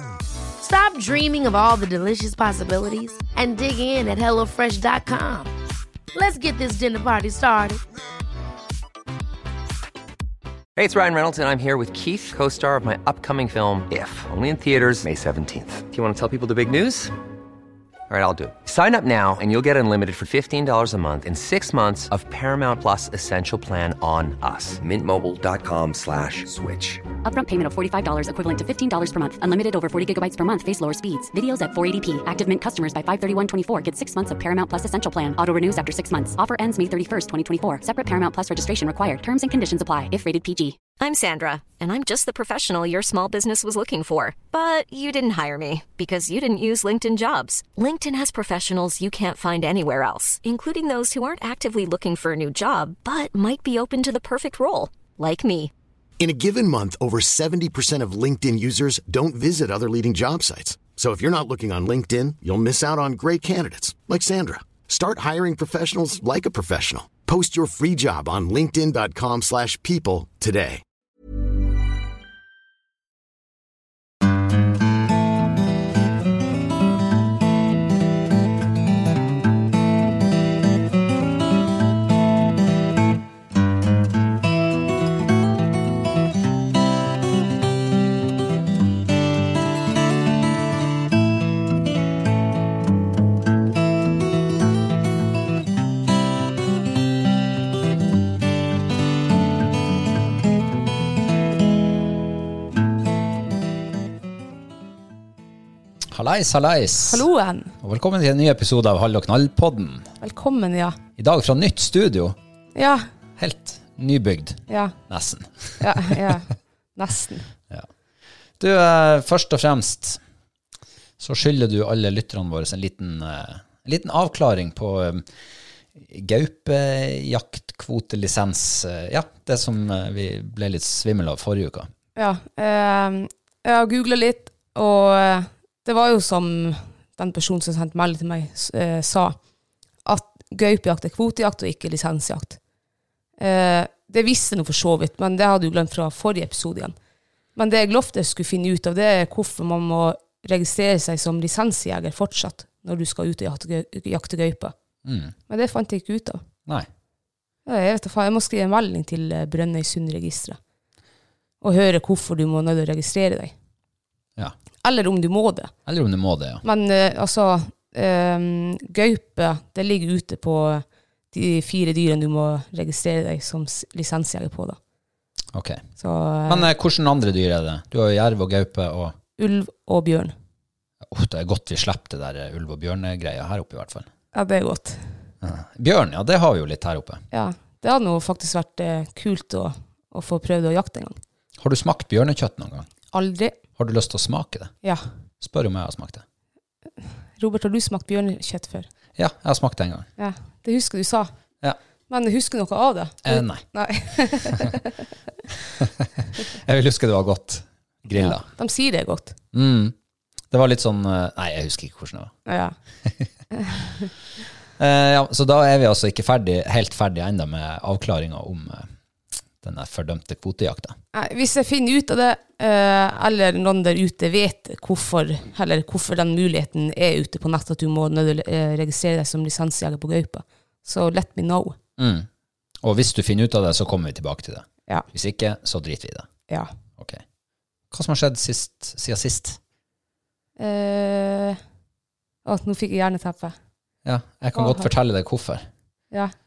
Stop dreaming of all the delicious possibilities and dig in at HelloFresh.com. Let's get this dinner party started. Hey, it's Ryan Reynolds, and I'm here with Keith, co star of my upcoming film, If, only in theaters, May 17th. Do you want to tell people the big news? All right, I'll do it. Sign up now and you'll get unlimited for $15 a month in six months of Paramount Plus Essential Plan on us. Mintmobile.com slash switch. Upfront payment of $45 equivalent to $15 per month. Unlimited over 40 gigabytes per month. Face lower speeds. Videos at 480p. Active Mint customers by 531.24 get six months of Paramount Plus Essential Plan. Auto renews after six months. Offer ends May 31st, 2024. Separate Paramount Plus registration required. Terms and conditions apply if rated PG. I'm Sandra, and I'm just the professional your small business was looking for. But you didn't hire me because you didn't use LinkedIn jobs. LinkedIn has professionals you can't find anywhere else, including those who aren't actively looking for a new job but might be open to the perfect role, like me. In a given month, over 70% of LinkedIn users don't visit other leading job sites. So if you're not looking on LinkedIn, you'll miss out on great candidates like Sandra. Start hiring professionals like a professional. Post your free job on linkedin.com/people slash people today. Hallais, hallais. Halloen. Og velkommen til en ny episode av Hall og knall-podden. Velkommen, ja. I dag fra nytt studio. Ja, Helt nybygd, ja, nesten. ja. ja. Nesten. Du, eh, først og fremst så skylder du alle lytterne våre en liten, eh, en liten avklaring på eh, gaupejakt, kvotelisens, eh, ja, det som eh, vi ble litt svimmel av forrige uke. Ja. ehm, jeg har googla litt, og eh, det var jo som den personen som sendte melding til meg, s- eh, sa, at gaupejakt er kvotejakt og ikke lisensjakt. Eh, det visste jeg nå for så vidt, men det hadde jeg jo glemt fra forrige episode igjen. Men det jeg lovte jeg skulle finne ut av, det er hvorfor man må registrere seg som lisensjeger fortsatt når du skal ut og jakte, gau- jakte gaupe. Mm. Men det fant jeg ikke ut av. Nei. Ja, Jeg vet da faen, jeg må skrive en melding til eh, Brønnøysundregisteret og høre hvorfor du må nødt til å registrere deg. Ja. Eller om du må det. Eller om du må det, ja. Men eh, altså, eh, gaupe det ligger ute på eh, de fire dyrene du må registrere deg som s- lisensjeger på. da. Ok. Så eh, Men eh, hvordan andre dyr er det? Du har jo jerv og gaupe og ulv og bjørn. Uff, det er godt vi slipper det der eh, ulv- og bjørnegreia her oppe, i hvert fall. Ja, det er godt. Bjørn, ja, det har vi jo litt her oppe. Ja, Det hadde nå faktisk vært eh, kult å, å få prøvd å jakte en gang. Har du smakt bjørnekjøtt noen gang? Aldri. Har du lyst til å smake det? Ja. Spør om jeg har smakt det. Robert, har du smakt bjørnekjøtt før? Ja, jeg har smakt det en gang. Ja, Det husker du sa. Ja. Men husker du noe av det? Eh, nei. Nei. Jeg vil huske det var godt. Grilla. De sier det er godt. Mm. Det var litt sånn eh, Nei, jeg husker ikke hvordan det var. Ja. Eh, ja, så da er vi altså ikke ferdig, helt ferdig ennå med avklaringa om eh, denne fordømte kvotejakta. Nei, Hvis jeg finner ut av det, eh, eller noen der ute vet hvorfor, eller hvorfor den muligheten er ute på nett, at du må nødvendig- eh, registrere deg som lisensjeger på gaupe, så let me know. Mm. Og hvis du finner ut av det, så kommer vi tilbake til det. Ja. Hvis ikke, så driter vi i det. Ja. Ok. Hva som har skjedd sist, siden sist? Eh, å, nå fikk jeg hjerneteppe. Ja, jeg kan Hva godt har- fortelle deg hvorfor. Ja.